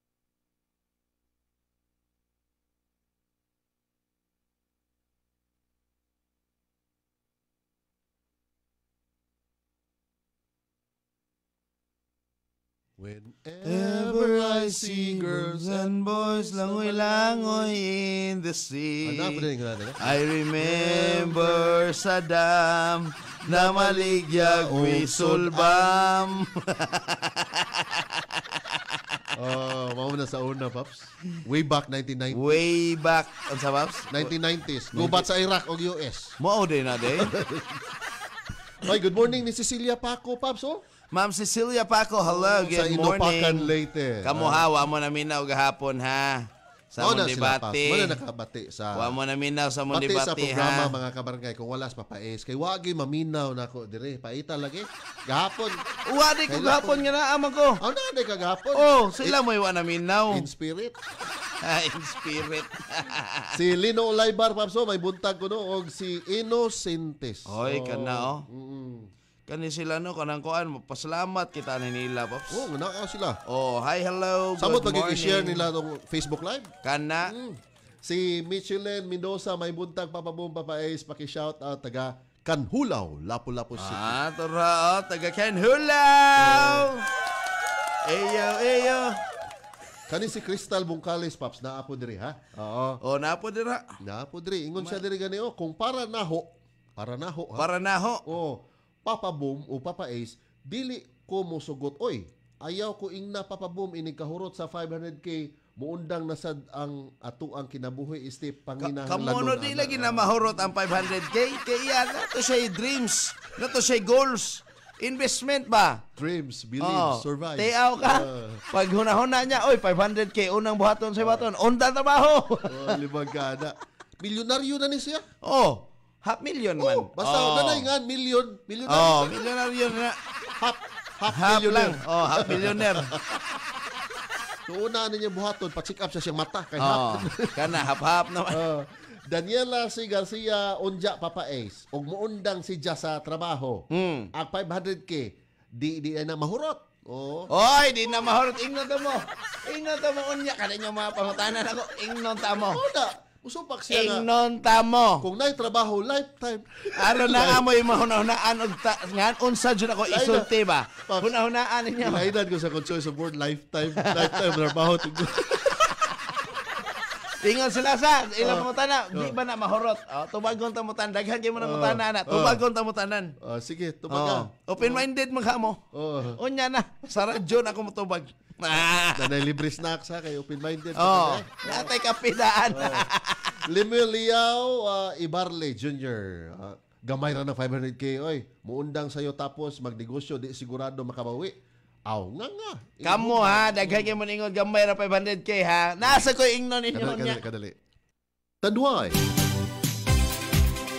Whenever I see girls and boys langoy-langoy in the sea. Nila? I remember sa dam na maligyag whistle bomb. Oh, mauna sa una, Paps. Way back 1990. Way back, ang sa Paps? 1990s. Gubat sa Iraq o US. Mao din na din. Ay, good morning ni Cecilia Paco, Paps, oh. Ma'am Cecilia Paco, hello, sa good Inupakan morning. Leyte. Kamuhawa mo na minaw gahapon ha. Sa na Paps. debate. Mao na nakabati sa... Wa mo na minaw sa Pati debate sa programa ha. mga kabarangay kung wala sa papais kay wagi maminaw nako dire paita lagi gahapon Wa di ko gahapon nga naamang ko. aw na day kagahapon Oh, sila mo iwa na minaw. in spirit In spirit. si Lino Olaybar papso may buntag ko no og si Innocentes Oy, Oh, kana, oh. mm. Kani sila no kanang kuan pasalamat kita ni nila pops. oh naa sila Oh, hi, hello. samot pag-share nila tong Facebook live Kana. Mm. si Michelin Mendoza may buntag papabom papais paki-shout out taga Kanhulaw Lapu-Lapu City Ah, tura, oh, taga Ken Hulaw. Eyo, eyo. Kani si Crystal Bungkales Paps naa po diri ha oo Oh, napo dira. naa po diri ingon siya diri gani oh kung para naho para naho ha Para na ho. Oh, Papa Boom o Papa Ace, dili ko mo sugot, oy, ayaw ko ing na Papa Boom inig kahurot sa 500k, muundang na sad ang ato ang kinabuhi isti panginahanglan. Kamono di lagi na mahurot ang 500k. Kaya na to siya dreams. Na to siya goals. Investment ba? Dreams, believe, Oh, survive. Tayaw ka. Ah. Pag hunahuna niya, oy, 500k, unang buhaton sa baton. Onda trabaho. oh, limang gana. Milyonaryo na ni siya. oh, half million man. Oh, basta oh. nanay nga, milyon. Milyonaryo. Oh, milyonaryo na. half, half, Half millionaire. lang. Oh, half millionaire. So, una na niya buhaton, pa-check up siya siyang mata. Kay oh, kana half-half naman. Uh, Daniela si Garcia unja Papa Ace ug muundang si Ja sa trabaho. Hmm. Ang 500k di di na mahurot. Oh. Oy, di na mahurot. Ingnon mo. Ingnon mo unya. Kana nyo mga pangutanan ako. Ingnon ta mo. Oda, usupak siya nga. Ingnon ta mo. Kung na'y trabaho, lifetime. Ano na nga mo yung mahuna-hunaan og ta- nga unsa jud ako isulti ba? Huna-hunaan ninyo. Ilainan ko sa choice of word, lifetime. Lifetime trabaho. Tingon sila sa ilang Oh. pangutana, di ba na mahurot? Oh, tubagon ta mo tan daghan kay mo na mutana na. Tubagon ta mo tanan. Ah, sige, Oh, tumaga. open-minded ka mo. Oh. Unya na, sa radyo na ako mutubag. Ah. Nanay libre snacks ha, kay open-minded. Oh, natay kapidaan. Limil Liao uh, Ibarle Jr. Ah, gamay ra ng 500k. Oy, muundang sa'yo tapos magnegosyo, di sigurado makabawi. Aw, nga nga. Kamo ha, daghan mo ningon gamay ra 500k ha. Nasa ko ingnon ninyo Kadali, niya. kadali, kadali. Tanduay.